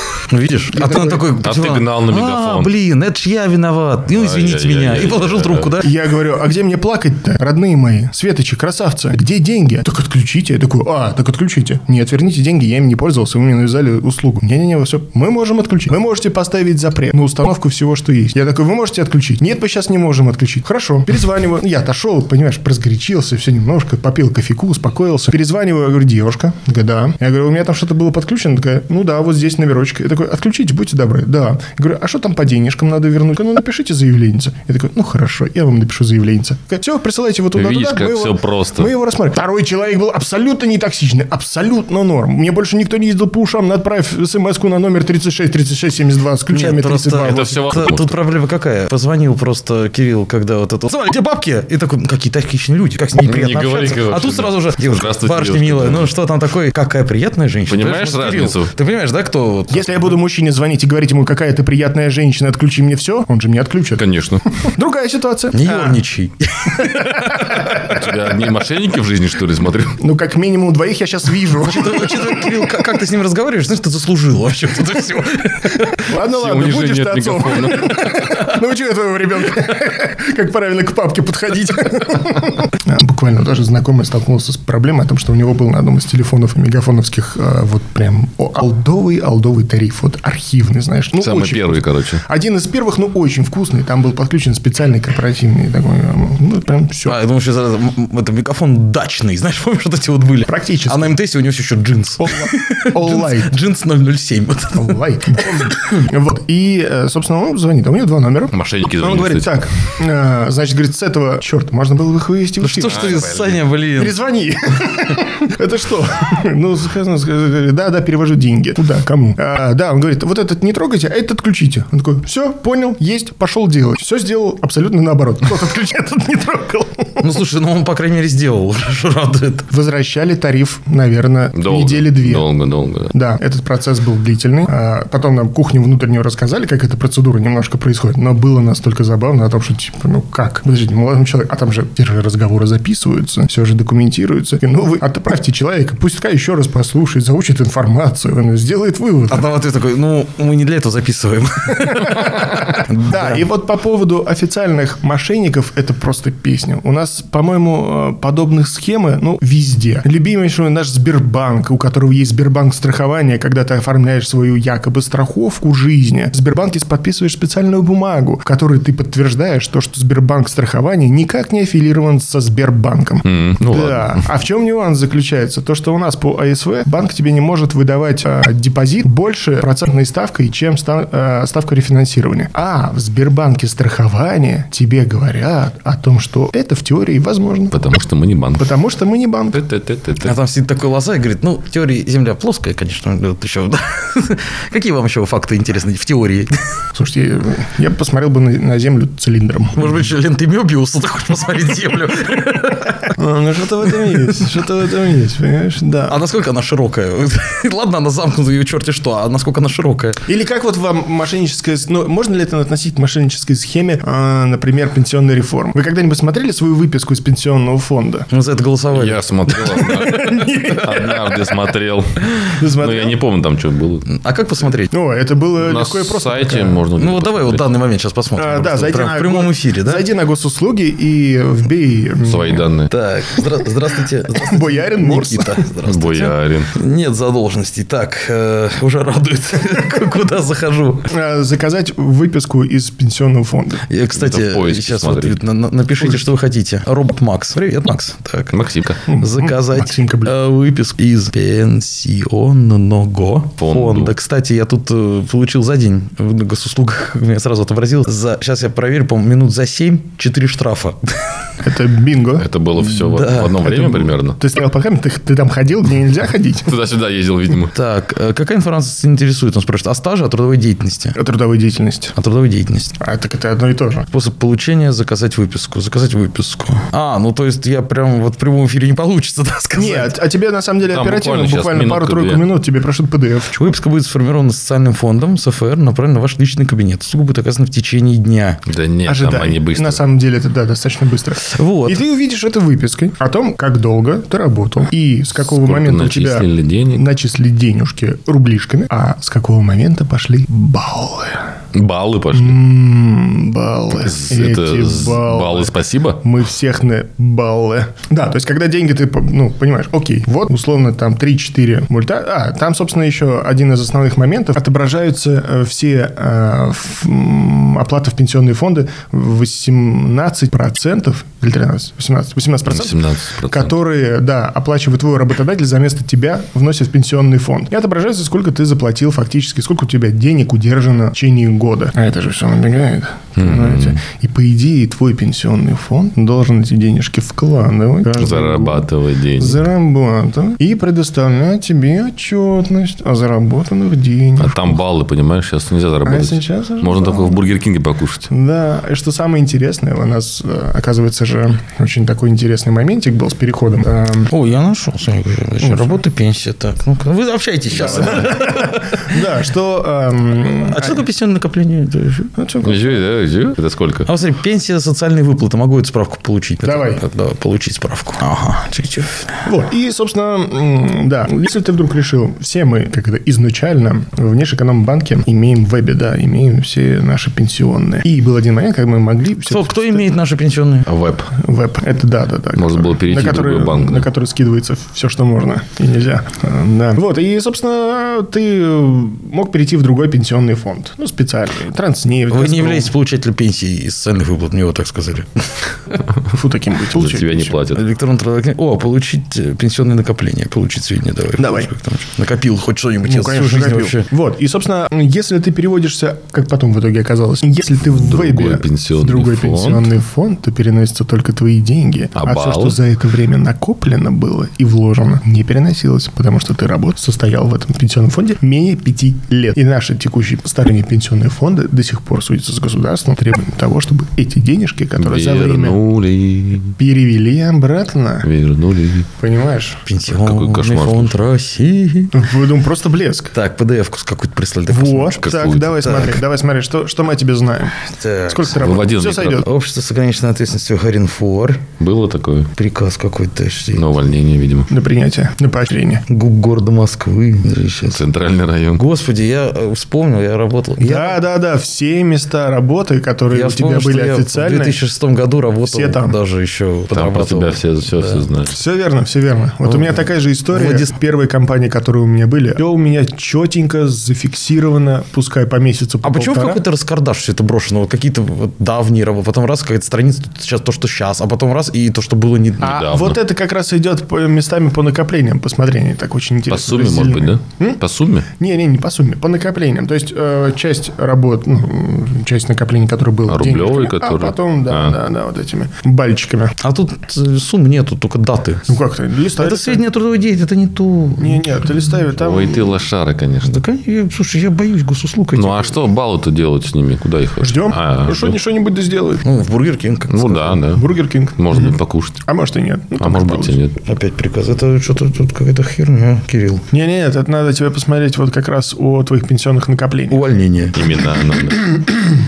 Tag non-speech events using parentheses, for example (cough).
Ну, видишь? А ты на такой... А ты диван. гнал на «А, мегафон». блин, это ж я виноват. Ну, извините Ай-яй-яй-яй-яй. меня. И положил трубку, да? Я говорю, а где мне плакать-то, родные мои, светочи, красавцы, где деньги? Так отключите. Я такой, а, так отключите. Нет, верните деньги, я им не пользовался, вы мне навязали услугу. Не-не-не, все, мы можем отключить. Вы можете поставить запрет на установку всего, что есть. Я такой, вы можете отключить? Нет, мы сейчас не можем отключить. Хорошо, перезваниваю. Я отошел, понимаешь, разгорячился, все немножко, попил кофейку, успокоился. Перезваниваю, я говорю, девушка, Такая, да. Я говорю, у меня там что-то было подключено. Такая, ну да, вот здесь номерочек. Я такой, отключите, будьте добры. Да. Я говорю, а что там по денежкам надо вернуть? Ну, напишите заявление. Я такой, ну хорошо, я вам напишу заявление. Все, присылайте вот туда-туда. Видишь, как мы его- всё просто. Мы его рассмотрим. Второй человек был абсолютно не токсичный, абсолютно норм. Мне больше никто не ездил по ушам, отправь смс на номер 36 36 72 с ключами Нет, просто 32. это Вот. всё Т- возможно. Тут проблема какая? Позвонил просто Кирилл, когда вот это... Смотри, где бабки? И такой, «Ну, какие токсичные люди, как с ней приятно Не говори, общаться. короче, А тут да. сразу же, девушка, Здравствуйте, барышня девушка, милая, да. ну что там такое? Какая приятная женщина. Понимаешь Понимаешь, вот Кирилл, разницу? Ты понимаешь, да, кто... вот- Если я буду мужчине звонить и говорить ему, какая ты приятная женщина, отключи мне все, он же мне отключит. Конечно. Другая ситуация. Не А, ерничай. У тебя одни мошенники в жизни, что ли, смотрю? Ну, как минимум двоих я сейчас вижу. Учитывая, Кирилл, как как ты с ним разговариваешь, знаешь, ты заслужил вообще вот это все. Ладно, Все ладно, будешь унижение ты от отцом. мегафона. (laughs) Научу я твоего ребенка, (laughs) как правильно к (laughs) папке подходить. А, Буквально даже знакомый столкнулся с проблемой о том, что у него был на одном из телефонов и мегафоновских а, вот прям о- алдовый, алдовый тариф, вот архивный, знаешь. Ну, Самый очень первый, короче. Один из первых, ну, очень вкусный. Там был подключен специальный корпоративный такой, а, ну, прям все. А, я думаю, что это- м- это микрофон дачный. Знаешь, помнишь, вот эти вот были? Практически. А на МТСе у него еще джинс. (laughs) Оллайт. Джинс 007. Вот. Лайк. Вот. И, э, собственно, он звонит. А у него два номера. Мошенники Он звонят, говорит, кстати. так, э, значит, говорит, с этого, черт, можно было бы их вывести в Что эфир. А, ж ты, Саня, блин. Перезвони. (laughs) Это что? (laughs) Ну, сказано, сказано, да, да, перевожу деньги. Куда, кому? А, Да, он говорит, вот этот не трогайте, а (laughs) этот отключите. Он такой, все, понял, есть, пошел делать. Все сделал абсолютно наоборот. Тот отключает, тот не трогал. Ну, слушай, ну он, по крайней мере, сделал. Хорошо радует. Возвращали тариф, наверное, Долго. недели две. Долго, долго. Да, этот процесс был длительный. А Потом нам кухню внутреннюю рассказали, как эта процедура немножко происходит. Но было настолько забавно о том, что типа, ну как? Подождите, молодому человеку, а там же те же разговоры записываются, все же документируются. И, ну вы отправьте человека, пускай еще раз послушает, заучит информацию, он сделает вывод. А там ответ такой, ну, мы не для этого записываем. Да, и вот по поводу официальных мошенников, это просто песня. У нас, по-моему, э, подобных схемы, ну, везде. Любимейший наш Сбербанк, у которого есть Сбербанк страхование, когда ты оформляешь свою якобы страховку жизни. В Сбербанке подписываешь специальную бумагу, в которой ты подтверждаешь то, что Сбербанк страхование никак не аффилирован со Сбербанком. М, Ну ладно. Да. А в чем нюанс заключается? То, что у нас по АСВ банк тебе не может выдавать э, депозит больше процентной ставкой, чем ста- э, ставка рефинансирования. А в Сбербанке страхование тебе говорят о том, что это в теории возможно. Потому что мы не банк. Потому что мы не банк. А Т-т-т-т-т. там сидит такой лоза и говорит, ну, в теории Земля плоская, конечно. вот еще, да. (laughs) Какие вам еще факты интересны в теории? Слушайте, я бы посмотрел бы на, на землю цилиндром. (laughs) Может быть, еще ленты Мебиуса, ты хочешь посмотреть Землю? Ну, что-то в этом есть. Что-то в этом есть, понимаешь? Да. А насколько она широкая? (laughs) Ладно, она замкнута, ее черти что, а насколько она широкая? Или как вот вам мошенническая... с- Ну, можно ли это относить к мошеннической схеме, а, например, пенсионной реформы? Вы когда-нибудь смотрели свою выписку из пенсионного фонда? Мы за это голосовали. Я смотрел однажды. (laughs) Однажды смотрел. Ты Ну, смотрел? я не помню там, что было. А как посмотреть? О, это было На легко и просто. сайте можно... Ну вот давай вот посмотреть. данный момент сейчас посмотрим. А, да, Просто зайди прям на в прямом эфире, да? Зайди на госуслуги и вбей м, Свои данные. Так, здра- (laughs) здравствуйте. здравствуйте, Боярин Мурс. Никита, здравствуйте. Боярин. Нет задолженностей. Так, э, уже радует, (laughs) куда захожу. э, заказать выписку из пенсионного фонда. Я, Это в кстати, поиске сейчас вот смотри. вид- на- на- напишите, что вы хотите. Робот Макс. Привет, Макс. Так. Максимка. Заказать Максимка, блин. э, выписку из пенсионного Фонду. фонда. Кстати, я тут э, получил за день в госуслугах, (laughs) меня сразу отобразилось. За, сейчас я проверю, по-моему, минут за 7 4 штрафа. (laughs) Это бинго. Это было все Да, в одно время примерно. Ты стоял под камерой, ты, ты там ходил, где нельзя ходить. Туда-сюда ездил, видимо. Так, э, какая информация тебя интересует? Он спрашивает о стаже, о трудовой деятельности. О трудовой деятельности. О трудовой деятельности. А так это одно и то же. Способ получения – заказать выписку. Заказать выписку. А, ну то есть я прям вот в прямом эфире не получится, (laughs) да, сказать? Нет, а тебе на самом деле Там оперативно, буквально сейчас буквально пару-тройку минутка-две. минут тебе прошлют PDF. Выписка будет сформирована социальным фондом СФР, направлена на ваш личный кабинет. Услуга будет оказана в течение дня. Да нет, Ожидай. там они быстро. На самом деле это да, достаточно быстро. Вот. И ты увидишь это выпиской о том, как долго ты работал и с какого Сколько момента у тебя начислили денег? начислили денежки рублишками, а с какого момента пошли баллы. Баллы пошли. М, баллы. Это Эти з- баллы. баллы спасибо. Мы всех на баллы. Да, то есть, когда деньги ты, по- ну, понимаешь, окей, вот, условно, там 3-4 мульта. А, там, собственно, еще один из основных моментов. Отображаются э, все э, ф- м, оплаты в пенсионные фонды 18% или 13? 18%. 18%. 17%. которые, да, оплачивает твой работодатель за место тебя, вносит в пенсионный фонд. И отображается, сколько ты заплатил фактически, сколько у тебя денег удержано в течение года. А это же все набегает, понимаете? И по идее твой пенсионный фонд должен эти денежки вкладывать. каждый год. Зарабатывать деньги. Зарабатывать. И предоставлять тебе отчетность о заработанных деньгах. А там баллы, понимаешь, сейчас нельзя заработать. А сейчас уже Можно баллы. только в Бургер Кинге покушать. Да, и что самое интересное, у нас, э, оказывается же, очень такой интересный моментик был с переходом. Эм, О, я нашел. Саня Григорьевич. Работа, пенсия. Так, ну вы общаетесь сейчас. Да, что... эм, А что такое пенсионное накопление? ну, чё, Ещё, да, ещё. Это сколько? А вот смотри, пенсия, социальные выплаты. Могу эту справку получить? Давай. Это, да, получить справку. Ага. Чик-чик. Вот. И, собственно, м, да, если ты вдруг решил, все мы, как это изначально в Внешэкономбанке имеем вебе, да, имеем все наши пенсионные. И был один момент, когда мы могли... все- Стоп, кто имеет наши пенсионные? А Веб. Веб. Это да, да, да. Можно было перейти на в который, другой банк, На да. который скидывается все, что можно и нельзя. Э, Да. Вот. И, собственно, ты э, мог перейти в другой пенсионный фонд. Ну, специальный. Транснефть. Вы «Газпром». не являетесь получателем пенсии и социальных выплат, мне вот так сказали. Фу, таким быть. За тебя не платят. Электронный трудовой книг- О, получить э, пенсионные накопления. Получить сведения, давай. Давай. Как там? Накопил хоть что-нибудь. Ну, я конечно, всю жизнь накопил. вообще. Вот, и, собственно, если ты переводишься, как потом в итоге оказалось, если ты в Другой вебе, пенсионный в другой фонд. пенсионный фонд, то переносятся только твои деньги. А все, что баллы? за это время накоплено было и вложено, не переносилось, потому что ты работал, состоял в этом пенсионном фонде менее пяти лет. И наши текущие старые пенсионные фонды до сих пор судятся с государственного требования того, чтобы эти денежки, которые за время Вернули, перевели обратно, вернули. понимаешь? Какой Пенсионный кошмар. фонд России. Вы думаете, просто блеск. Так, PDF-ку с какой-то прислали. так Вот, так, какую-то. давай смотреть, давай смотреть, что, что мы о тебе знаем. Так. Сколько ты Выводил работаешь? Все микрофон. сойдет. Общество с ограниченной ответственностью Харинфор. Было такое? Приказ какой-то. подожди. На увольнение, видимо. На принятие, на поощрение. Губ города Москвы. Даже сейчас. Центральный район. Господи, я э, вспомнил, я работал. Я, Да, да, да, все места работы, которые я у тебя вспомнил, что были я в официальные. 2006 году работал. Все там. Даже еще Там про подрабатывал. тебя все, все, все знают. Все верно, все верно. Ну, Вот у меня такая же история. Владис- Первые компании, которые у меня были, все у меня четенько зафиксировано, пускай по месяцу, по А почему в полтора. какой-то раскардаш все это брошено? Вот какие-то вот давние работы, потом раз какая-то страница, тут сейчас то, что сейчас, а потом раз и то, что было не... А недавно? вот это как раз идет по- местами по накоплениям, по смотрению. Так очень интересно. По сумме, может быть, да? По сумме? Не, не, не по сумме, по накоплениям. То есть э, часть работ, ну, м, часть накоплений, которые было А рублевые, денежками, которые? а потом, да, А. да, да, вот этими бальчиками. А тут э, сумм нету, только даты. Ну как ты? Листай. Это средняя трудовая деятельность, это не то. Не, не, ты листай, там. Ой, ты лошара, конечно. Да, кон- я- слушай, я боюсь госуслуг этих. Ну, а что баллы-то делать с ними? Куда их? Ждем. А, Ну, что- что-нибудь да сделают. Ну, в Бургер Кинг. как Ну, сказать. да, да. Бургер Кинг. Может быть, покушать. А может и нет. Ну, А там может уж быть, и нет. Опять приказ. Это что-то тут какая-то херня, Кирилл. Не, не, нет, это надо тебе посмотреть вот как раз о твоих пенсионных накоплениях. Увольнение. Имена надо.